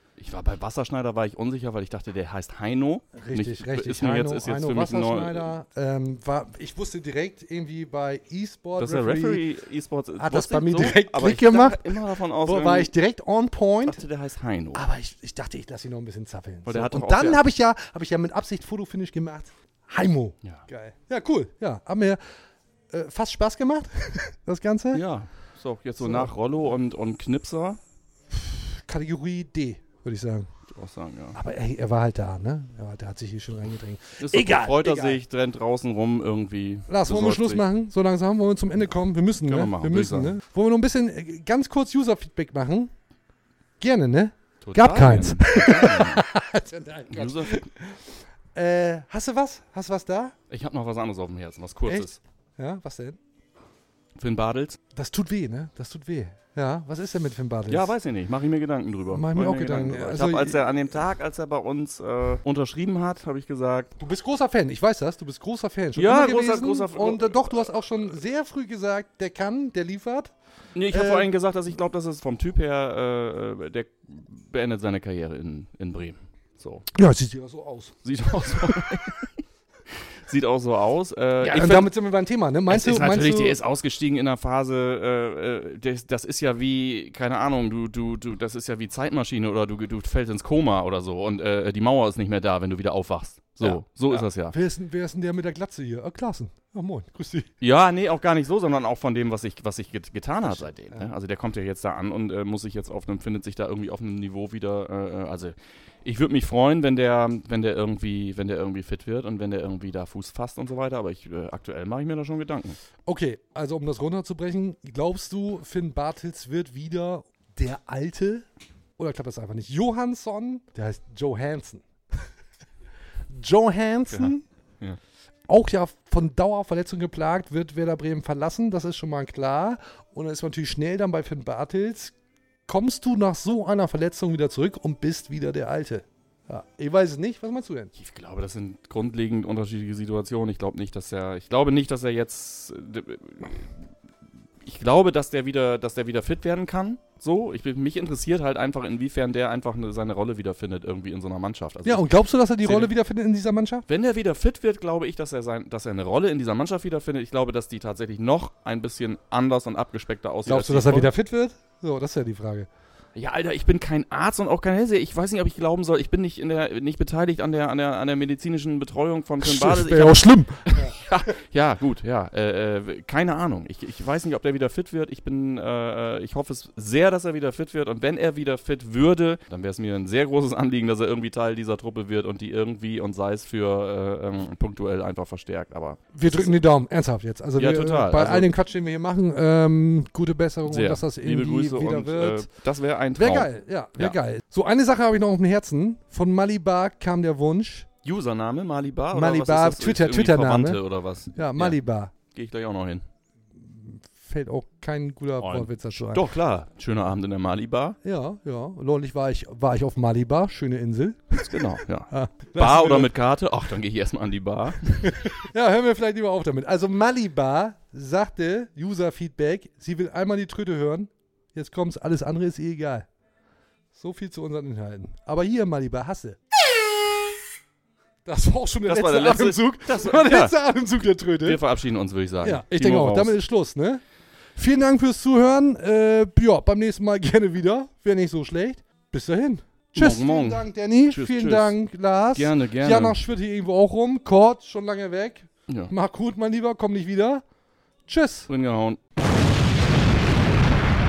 Ich war bei Wasserschneider, war ich unsicher, weil ich dachte, der heißt Heino. Richtig, Mich- richtig. Ist mir jetzt, ist jetzt für mich neu. Wasserschneider. Ähm, war, ich wusste direkt irgendwie bei E-Sport Dass der Referee E-Sports Hat das wusste bei mir ich direkt aber ich Klick gemacht. dachte immer davon wo- aus, war irgendwie- ich Ah. direkt on point. dachte, der heißt Heino. Aber ich, ich dachte, ich lasse ihn noch ein bisschen zappeln. Weil der hat doch und auch dann der- habe ich, ja, hab ich ja mit Absicht Fotofinish gemacht. Heimo. Ja. Geil. Ja, cool. Ja, haben wir Äh, fast Spaß gemacht, das Ganze. Ja, so, jetzt so, nach Rollo und, und Knipser. Kategorie D, würde ich sagen. Würde ich auch sagen, ja. Aber ey, er war halt da, ne? Er war, der hat sich hier schon reingedrängt. Ist doch Freut er sich, rennt draußen rum irgendwie. Lars, wollen wir besäuft Schluss sich. machen? So langsam wollen wir zum Ende kommen. Wir müssen, ne? Können wir machen, wir würde ich müssen, sagen. ne? Wollen wir noch ein bisschen äh, ganz kurz User-Feedback machen? Gerne, ne? Total Gab keins. gerne. Nein, Gott. User- äh, hast du was? Hast du was da? Ich habe noch was anderes auf dem Herzen, was kurzes. Ja, was denn? Finn Badels? Das tut weh, ne? Das tut weh. Ja, was ist denn mit Finn Bartels? Ja, weiß ich nicht. Mache ich mir Gedanken drüber. Mach ich mir auch Gedanken. drüber. Also, ich hab, als ich- er an dem Tag, als er bei uns äh, unterschrieben hat, habe ich gesagt, Du bist großer Fan, ich weiß das. Du bist großer Fan. Schon Ja, immer großer- gewesen. großer- Und äh, doch, du hast auch schon sehr früh gesagt, der kann, der liefert. Nee, ich habe Äh, vor allem gesagt, dass ich glaube, dass es vom Typ her, äh, der beendet seine Karriere in, in Bremen. So. Ja, sieht ja so aus. Sieht auch so, sieht auch so aus. Äh, Ja, ich und find- damit sind wir beim Thema, ne? Meinst es du, ist meinst natürlich, du, der ist ausgestiegen in einer Phase, äh, äh, das, das ist ja wie, keine Ahnung, du, du, du, das ist ja wie Zeitmaschine oder du, du fällst ins Koma oder so und äh, die Mauer ist nicht mehr da, wenn du wieder aufwachst. So, Ja. so ist das ja. wer, ist denn, wer ist denn der mit der Glatze hier? Ah, Klaassen. Ah, moin, grüß dich. Ja, nee, auch gar nicht so, sondern auch von dem, was ich, was ich get getan habe seitdem. Ne? Also der kommt ja jetzt da an und äh, muss sich jetzt auf einem, findet sich da irgendwie auf einem Niveau wieder. Äh, äh, also ich würde mich freuen, wenn der, wenn der irgendwie, wenn der irgendwie fit wird und wenn der irgendwie da Fuß fasst und so weiter. Aber ich, äh, aktuell mache ich mir da schon Gedanken. Okay, also um das runterzubrechen, glaubst du, Finn Bartels wird wieder der Alte? Oder klappt das einfach nicht? Johansson, der heißt Johansson. Johansson, Ja. auch ja von Dauerverletzung geplagt, wird Werder Bremen verlassen, das ist schon mal klar. Und dann ist man natürlich schnell dann bei Finn Bartels. Kommst du nach so einer Verletzung wieder zurück und bist wieder der Alte? Ja, ich weiß es nicht, was meinst du denn? Ich glaube, das sind grundlegend unterschiedliche Situationen. Ich glaube nicht, dass er, ich glaube nicht, dass er jetzt, äh, d- ich glaube, dass der wieder, dass der wieder fit werden kann. So, ich bin, mich interessiert halt einfach, inwiefern der einfach eine, seine Rolle wiederfindet irgendwie in so einer Mannschaft. Also Ja, und glaubst du, dass er die Sehe- Rolle wiederfindet in dieser Mannschaft? Wenn er wieder fit wird, glaube ich, dass er, sein, dass er eine Rolle in dieser Mannschaft wiederfindet. Ich glaube, dass die tatsächlich noch ein bisschen anders und abgespeckter aussieht. als Glaubst du, die dass er vor- wieder fit wird? So, das ist ja die Frage. Ja, Alter, ich bin kein Arzt und auch kein Hellseher. Ich weiß nicht, ob ich glauben soll. Ich bin nicht, in der, nicht beteiligt an der, an, der, an der medizinischen Betreuung von Finn Bartels. Ich wäre ja hab- auch schlimm. Ja, gut, ja. Äh, äh, keine Ahnung. Ich, ich weiß nicht, ob der wieder fit wird. Ich bin, äh, ich hoffe es sehr, dass er wieder fit wird. Und wenn er wieder fit würde, dann wäre es mir ein sehr großes Anliegen, dass er irgendwie Teil dieser Truppe wird und die irgendwie und sei es für äh, ähm, punktuell einfach verstärkt. Aber Wir drücken die Daumen, ernsthaft jetzt. Also Ja, wir, total. bei all Also- dem Quatsch, den wir hier machen, ähm, gute Besserung, sehr. und dass das liebe irgendwie Grüße wieder und wird. Äh, das wäre ein wäre Traum. geil, ja, wäre Ja. geil. So, eine Sache habe ich noch auf dem Herzen. Von Malibar kam der Wunsch. Username Malibar oder Malibar, was ist das? Twitter- Irgendwie Twitter-Name. Verwandte oder was? Ja, Malibar. Gehe ich gleich auch noch hin. Fällt auch kein guter Und- Wortwitz dazu ein. Doch klar, schöner Abend in der Malibar. Ja, ja. Neulich war ich, war ich auf Malibar, schöne Insel. Genau, ja. Ah. Bar oder mit Karte? Ach, dann gehe ich erstmal an die Bar. Ja, hören wir vielleicht lieber auf damit. Also Malibar sagte, User-Feedback, sie will einmal die Tröte hören. Jetzt kommt's, alles andere ist ihr egal. So viel zu unseren Inhalten. Aber hier, Malibar, hasse. Das war auch schon der, Das letzte, war der letzte- Atemzug. das war, war- der ja. letzte Atemzug der Tröte. Wir verabschieden uns, würde ich sagen. Ja, ich Timo denke auch, raus. damit ist Schluss, ne? Vielen Dank fürs Zuhören. Äh, ja, beim nächsten Mal gerne wieder. Wäre nicht so schlecht. Bis dahin. Tschüss. Vielen Morgen, morgen. Dank, Danny. Tschüss, Vielen tschüss. Dank, Lars. Gerne, gerne. Jana schwirrt hier irgendwo auch rum. Kort, schon lange weg. Ja. Mach gut, mein Lieber. Komm nicht wieder. Tschüss. drin gehauen.